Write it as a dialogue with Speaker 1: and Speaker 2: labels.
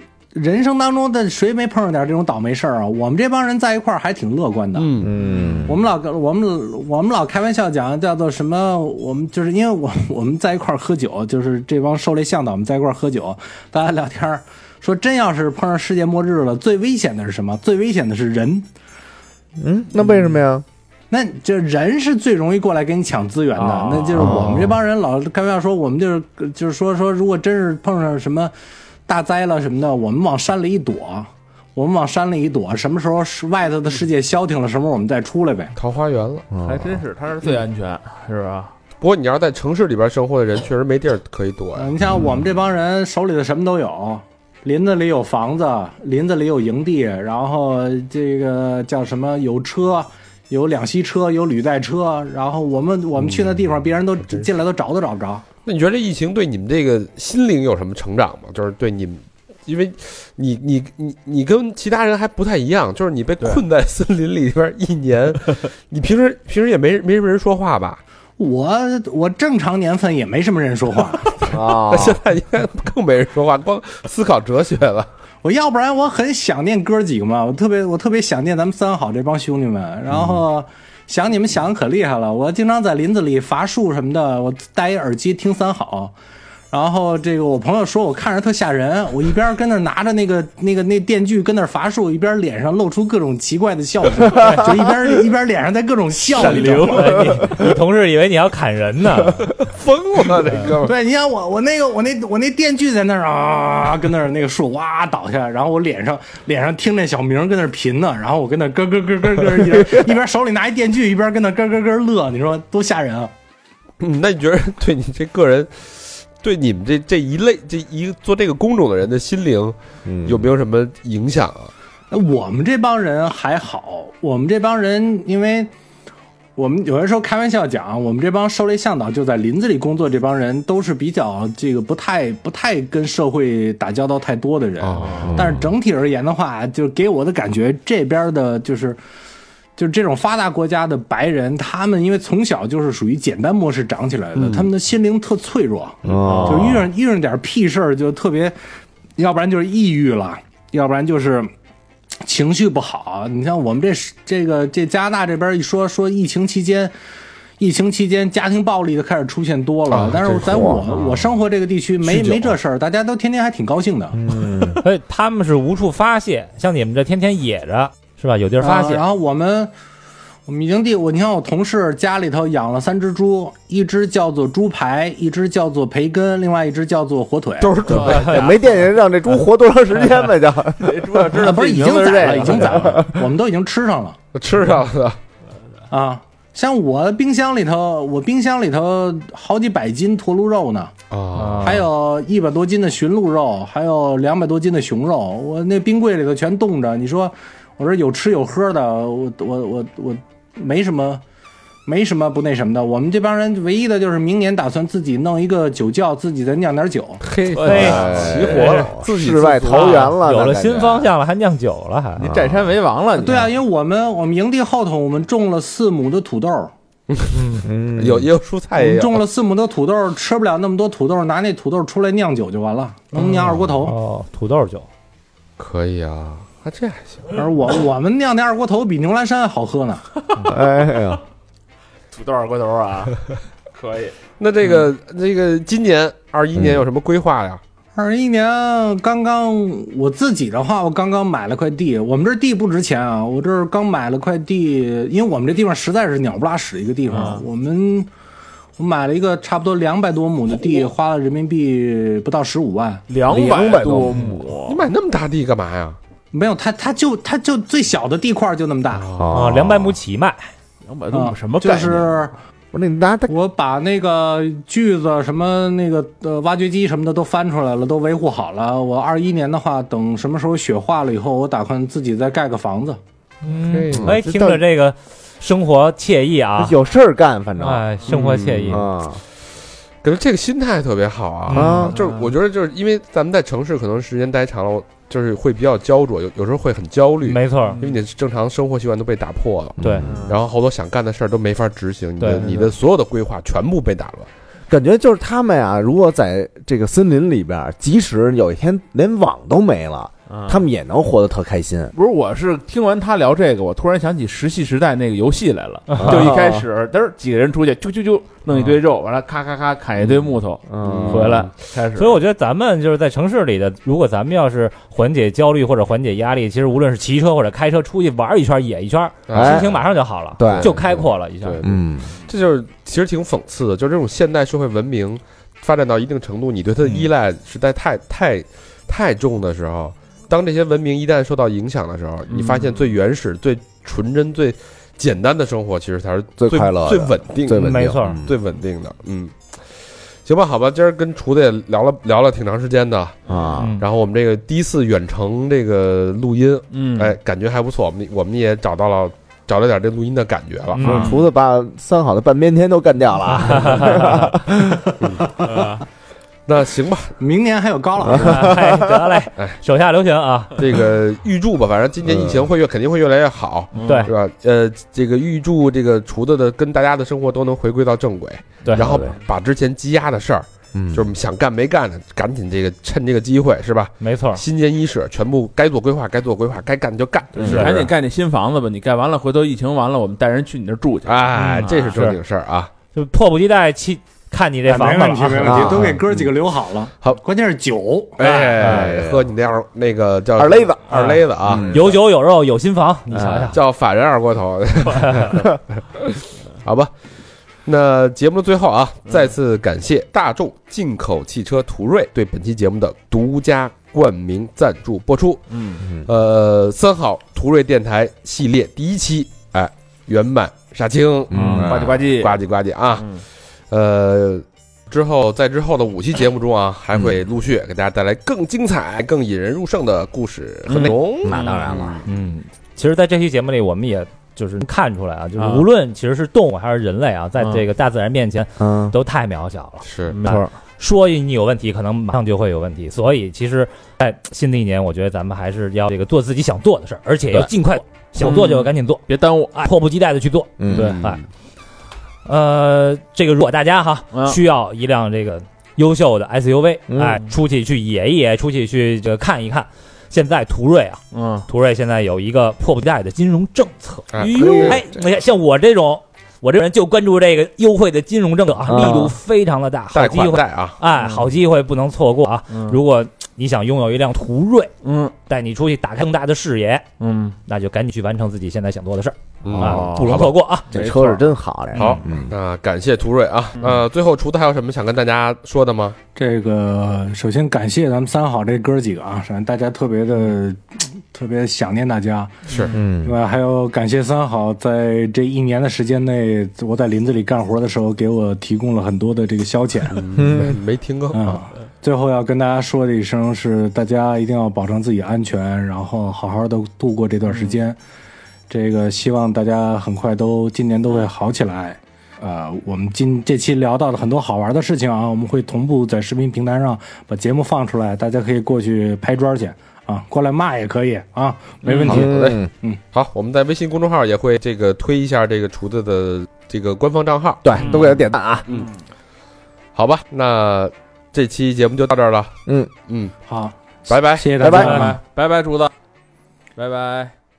Speaker 1: 人生当中的谁没碰上点这种倒霉事儿啊？我们这帮人在一块儿还挺乐观的。
Speaker 2: 嗯，
Speaker 3: 嗯，
Speaker 1: 我们老我们我们老开玩笑讲叫做什么？我们就是因为我 我们在一块儿喝酒，就是这帮狩猎向导我们在一块儿喝酒，大家聊天儿说，真要是碰上世界末日了，最危险的是什么？最危险的是人。
Speaker 3: 嗯，那为什么呀？
Speaker 1: 那这人是最容易过来跟你抢资源的，
Speaker 2: 哦
Speaker 1: 那就是我们这帮人老开玩笑说，我们就是就是说说，如果真是碰上什么大灾了什么的，我们往山里一躲，我们往山里一躲，什么时候是外头的世界消停了，什么时候我们再出来呗。
Speaker 4: 桃花源了，
Speaker 2: 还真是，它是最安全，是吧？
Speaker 4: 不过你要在城市里边生活的人，确实没地儿可以躲呀。
Speaker 1: 嗯，你像我们这帮人手里的什么都有，林子里有房子，林子里有营地，然后这个叫什么有车，有两栖车，有履带车，然后我们我们去那地方，别人都进来都找都找不着。
Speaker 4: 那你觉得这疫情对你们这个心灵有什么成长吗？就是对你们，因为你你你你跟其他人还不太一样，就是 你被困在森林里边一年，你平时平时也没没什么人说话吧？
Speaker 1: 我我正常年份也没什么人说话，
Speaker 3: 啊
Speaker 4: 那，现在应该更没人说话，光思考哲学了。
Speaker 1: 我要不然我很想念哥几个嘛，我特别我特别想念咱们三好这帮兄弟们，然后想你们想的可厉害了，我经常在林子里伐树什么的，我戴一耳机听三好。然后这个我朋友说我看着特吓人，我一边跟那儿拿着那个那个那电锯跟那儿伐树，一边脸上露出各种奇怪的笑容，就一边一边脸上在各种笑，你知道吗？
Speaker 5: 哎你你同事以为你要砍人呢，
Speaker 4: 疯了，这哥们儿
Speaker 1: 对，你看我我那个我那我那电锯在那儿啊，跟那儿那个树哇倒下，然后我脸上脸上听那小明跟那儿贫呢，然后我跟那儿咯咯咯咯咯一边 一边手里拿一电锯，一边跟那儿咯咯咯乐，你说多吓人啊！
Speaker 4: 嗯那你觉得对你这个人，对你们这这一类这一做这个工种的人的心灵
Speaker 3: 嗯
Speaker 4: 有没有什么影响啊？
Speaker 1: 那我们这帮人还好，我们这帮人因为。我们有的时候开玩笑讲，我们这帮狩猎向导就在林子里工作，这帮人都是比较这个不太不太跟社会打交道太多的人。但是整体而言的话，就给我的感觉，这边的就是就是这种发达国家的白人，他们因为从小就是属于简单模式长起来的，他们的心灵特脆弱，
Speaker 3: 哦
Speaker 1: 就遇上遇上点屁事儿就特别，要不然就是抑郁了，要不然就是。情绪不好，你像我们这这个这加拿大这边一说说疫情期间，疫情期间家庭暴力就开始出现多了，但啊是在我我生活这个地区没没这事儿，大家都天天还挺高兴的。
Speaker 5: 所以哎他们是无处发泄，像你们这天天野着是吧？有地儿发
Speaker 1: 啊
Speaker 5: 泄
Speaker 1: 然，后我们我们已经地，我你看我同事家里头养了三只猪，一只叫做猪排，一只叫做培根，另外一只叫做火腿。
Speaker 3: 都是准备，没惦记让这猪活多长时间呗，就
Speaker 1: 知道不是已经
Speaker 3: 是
Speaker 1: 宰
Speaker 3: 这
Speaker 1: 了，已经宰 了，我们都已经吃上了
Speaker 4: 吃上了，
Speaker 1: 啊。像我冰箱里头，我冰箱里头好几百斤驼鹿肉呢，
Speaker 4: 啊，
Speaker 3: 嗯
Speaker 5: 啊
Speaker 1: 还有一百多斤的驯鹿肉，还有两百多斤的熊肉，我那冰柜里头全冻着。你说，我这有吃有喝的，我我我我没什么，没什么不那什么的。我们这帮人唯一的就是明年打算自己弄一个酒窖，自己再酿点酒。
Speaker 4: 嘿，
Speaker 5: 哎
Speaker 4: 齐活了，自己
Speaker 3: 世外
Speaker 4: 自足
Speaker 3: 桃源了，
Speaker 5: 啊有
Speaker 3: 那
Speaker 5: 了
Speaker 3: 感
Speaker 5: 新
Speaker 3: 觉
Speaker 5: 方向了，还酿酒了，还
Speaker 2: 你占山为王了，你
Speaker 1: 对啊，因为我们我们营地后头我们种了四亩的土豆，
Speaker 4: 有也有蔬
Speaker 1: 我
Speaker 4: 菜也
Speaker 1: 们
Speaker 3: 嗯
Speaker 4: 有，
Speaker 1: 种了四亩的土豆，吃不了那么多土豆，拿那土豆出来酿酒就完了，能酿二锅头。
Speaker 5: 哦，土豆酒，
Speaker 4: 可以啊，啊这还行，
Speaker 1: 而我我们酿的二锅头比牛栏山好喝呢。
Speaker 3: 哎呀，
Speaker 2: 土豆二锅头啊，可以。
Speaker 4: 那这个
Speaker 5: 嗯
Speaker 4: 这个今年二一年有什么规划呀？
Speaker 1: 二一年刚刚我自己的话，我刚刚买了块地，我们这地不值钱啊，我这儿刚买了块地，因为我们这地方实在是鸟不拉屎一个地方，
Speaker 2: 啊
Speaker 1: 我们我买了一个差不多两百多亩的地，花了人民币不到十五万，
Speaker 2: 两
Speaker 3: 200
Speaker 2: 多
Speaker 3: 多
Speaker 2: 亩，
Speaker 4: 你买那么大地干嘛呀？
Speaker 1: 没有，它它就它就最小的地块就那么大，
Speaker 3: 哦
Speaker 5: 啊，两百亩起卖，
Speaker 2: 两百多
Speaker 1: 啊
Speaker 2: 亩什么概
Speaker 1: 就
Speaker 2: 念？
Speaker 1: 是
Speaker 3: 不是你拿它
Speaker 1: 我把那个锯子、什么那个呃挖掘机什么的都翻出来了，都维护好了。我二一年的话，等什么时候雪化了以后，我打算自己再盖个房子。
Speaker 5: 嗯
Speaker 4: 可以，
Speaker 5: 哎，听着这个生活惬意啊，
Speaker 3: 有事儿干，反正
Speaker 5: 哎，生活惬意，
Speaker 3: 啊，
Speaker 4: 感觉这个心态特别好啊！
Speaker 5: 嗯
Speaker 3: 啊
Speaker 4: 就是我觉得，就是因为咱们在城市可能时间待长了，我就是会比较焦灼，有有时候会很焦虑，
Speaker 5: 没错儿，
Speaker 4: 因为你的正常生活习惯都被打破了，
Speaker 5: 对，
Speaker 4: 然后好多想干的事儿都没法执行，你的
Speaker 5: 对对
Speaker 4: 你的所有的规划全部被打乱。
Speaker 3: 感觉就是他们呀，如果在这个森林里边儿，即使有一天连网都没了，
Speaker 2: 嗯
Speaker 3: 他们也能活得特开心。
Speaker 2: 不是，我是听完他聊这个，我突然想起《石器时代》那个游戏来了。就一开始，嘚儿几个人出去，啾啾啾，弄一堆肉，完了咔咔咔砍一堆木头，
Speaker 3: 嗯
Speaker 2: 回来嗯开始。
Speaker 5: 所以我觉得咱们就是在城市里的，如果咱们要是缓解焦虑或者缓解压力，其实无论是骑车或者开车出去玩一圈、野一圈，心
Speaker 3: 哎
Speaker 5: 情马上就好了，
Speaker 3: 对
Speaker 5: 就开阔了一下。
Speaker 4: 对，
Speaker 3: 嗯，
Speaker 4: 这就是其实挺讽刺的，就是这种现代社会文明发展到一定程度，你对它的依赖实在太太太重的时候，当这些文明一旦受到影响的时候，
Speaker 3: 嗯
Speaker 4: 你发现最原始、最纯真、最简单的生活，其实才是
Speaker 3: 最
Speaker 4: 最
Speaker 3: 快乐的
Speaker 4: 最稳定、
Speaker 3: 最稳定，
Speaker 5: 没错
Speaker 3: 嗯
Speaker 4: 最稳定的。嗯，行吧，好吧，今儿跟厨子也聊了聊了挺长时间的，
Speaker 3: 啊，
Speaker 5: 嗯，
Speaker 4: 然后我们这个第一次远程这个录音，
Speaker 2: 嗯，
Speaker 4: 哎，，感觉还不错，我们我们也找到了找到点这录音的感觉了。
Speaker 5: 嗯
Speaker 3: 厨
Speaker 1: 呃
Speaker 3: 子把三好的半边天都干掉了，
Speaker 4: 那行吧，
Speaker 1: 明年还有高老 师，
Speaker 5: 哎得嘞，手下留情啊！
Speaker 4: 这个预祝吧，反正今年疫情会越肯定会越来越好，
Speaker 5: 对
Speaker 4: 是吧？呃，这个预祝这个厨子的跟大家的生活都能回归到正轨，
Speaker 5: 对，
Speaker 4: 然后把之前积压的事儿，
Speaker 3: 嗯
Speaker 4: 就是想干没干的，赶紧这个趁这个机会是吧？
Speaker 5: 没错，
Speaker 4: 新年伊始，全部该做规划，该做规划，该干就干，
Speaker 2: 是嗯赶紧盖那新房子吧，你盖完了，回头疫情完了，我们带人去你那儿住去。
Speaker 4: 哎，
Speaker 2: 嗯
Speaker 4: 这是正经事儿啊。
Speaker 5: 就迫不及待期看你这
Speaker 1: 哎
Speaker 5: 房
Speaker 1: 没
Speaker 5: 子了
Speaker 1: 问题，
Speaker 5: 啊。
Speaker 1: 没问
Speaker 3: 啊
Speaker 1: 题，都给哥几个留嗯好了。
Speaker 4: 好
Speaker 1: 关键是酒，
Speaker 4: 哎，喝你那二那个叫
Speaker 3: 二勒子，
Speaker 4: 二勒子
Speaker 6: 嗯
Speaker 4: 啊，
Speaker 5: 有酒有肉有新房，你想想，
Speaker 4: 呃叫法人二锅头， 好吧。那节目的最后啊，再次感谢大众进口汽车途锐对本期节目的独家冠名赞助播出。嗯，呃，三好途锐电台系列第一期，哎，圆满杀青，
Speaker 3: 嗯
Speaker 4: 哎
Speaker 2: 呱唧呱唧
Speaker 4: 呱唧呱唧啊，呃。之后，在之后的五期节目中啊，还会陆续给大家带来更精彩、更引人入胜的故事和内容。
Speaker 3: 那当然了，
Speaker 2: 嗯，
Speaker 5: 其实，在这期节目里，我们也就是看出来啊，就是
Speaker 2: 啊
Speaker 5: 无论其实是动物还是人类啊，在这个大自然面前
Speaker 3: 嗯，
Speaker 5: 都太渺小了。
Speaker 4: 是，
Speaker 2: 没错，
Speaker 5: 说你有问题，可能马上就会有问题。所以，其实，在新的一年，我觉得咱们还是要这个做自己想做的事儿，而且要
Speaker 2: 对
Speaker 5: 尽快做，想做就要赶紧做，
Speaker 2: 别耽误。
Speaker 5: 哎，迫不及待的去做。
Speaker 3: 嗯
Speaker 5: 对，哎，呃，这个如果大家哈
Speaker 2: 嗯
Speaker 5: 需要一辆这个优秀的 SUV，
Speaker 3: 嗯
Speaker 5: 哎，出去去野一野，出去去这个看一看。现在途锐啊，
Speaker 2: 嗯，
Speaker 5: 途锐现在有一个迫不及待的金融政策。
Speaker 4: 哎
Speaker 5: 哎，哎像我这种，我这人就关注这个优惠的金融政策啊，
Speaker 3: 啊
Speaker 5: 力度非常的大，好
Speaker 4: 贷
Speaker 5: 机
Speaker 4: 款
Speaker 5: 会，
Speaker 4: 贷啊，
Speaker 5: 哎，好机会不能错过啊！
Speaker 2: 嗯
Speaker 5: 如果你想拥有一辆途锐，
Speaker 2: 嗯
Speaker 5: 带你出去打开更大的视野，
Speaker 2: 嗯，
Speaker 5: 那就赶紧去完成自己现在想做的事儿
Speaker 4: 嗯
Speaker 5: 啊，
Speaker 2: 哦
Speaker 5: 不容错过啊！
Speaker 3: 这车是真好，这
Speaker 4: 好
Speaker 3: 嗯，
Speaker 4: 那感谢途锐啊。呃，最后厨子还有什么想跟大家说的吗？
Speaker 1: 这个首先感谢咱们三好这哥几个啊，反正大家特别的特别想念大家，
Speaker 4: 是，
Speaker 2: 嗯
Speaker 1: 另外还有感谢三好在这一年的时间内，我在林子里干活的时候给我提供了很多的这个消遣。
Speaker 4: 没没听够
Speaker 1: 嗯
Speaker 4: 啊。，
Speaker 1: 最后要跟大家说的一声是，大家一定要保证自己安全，然后好好的度过这段时间。这个希望大家很快都今年都会好起来。呃，我们今这期聊到了很多好玩的事情啊，我们会同步在视频平台上把节目放出来，大家可以过去拍砖去啊，过来骂也可以啊，没问题。
Speaker 4: 好嘞，
Speaker 1: 嗯，
Speaker 4: 好，我们在微信公众号也会这个推一下这个厨子的这个官方账号，
Speaker 3: 对，都给他点赞啊，
Speaker 4: 好吧？那这期节目就到这儿了，
Speaker 3: 嗯
Speaker 4: 嗯，
Speaker 1: 好，
Speaker 4: 拜拜。
Speaker 1: 谢谢大家，
Speaker 3: 拜
Speaker 2: 拜拜拜，竹子，拜拜。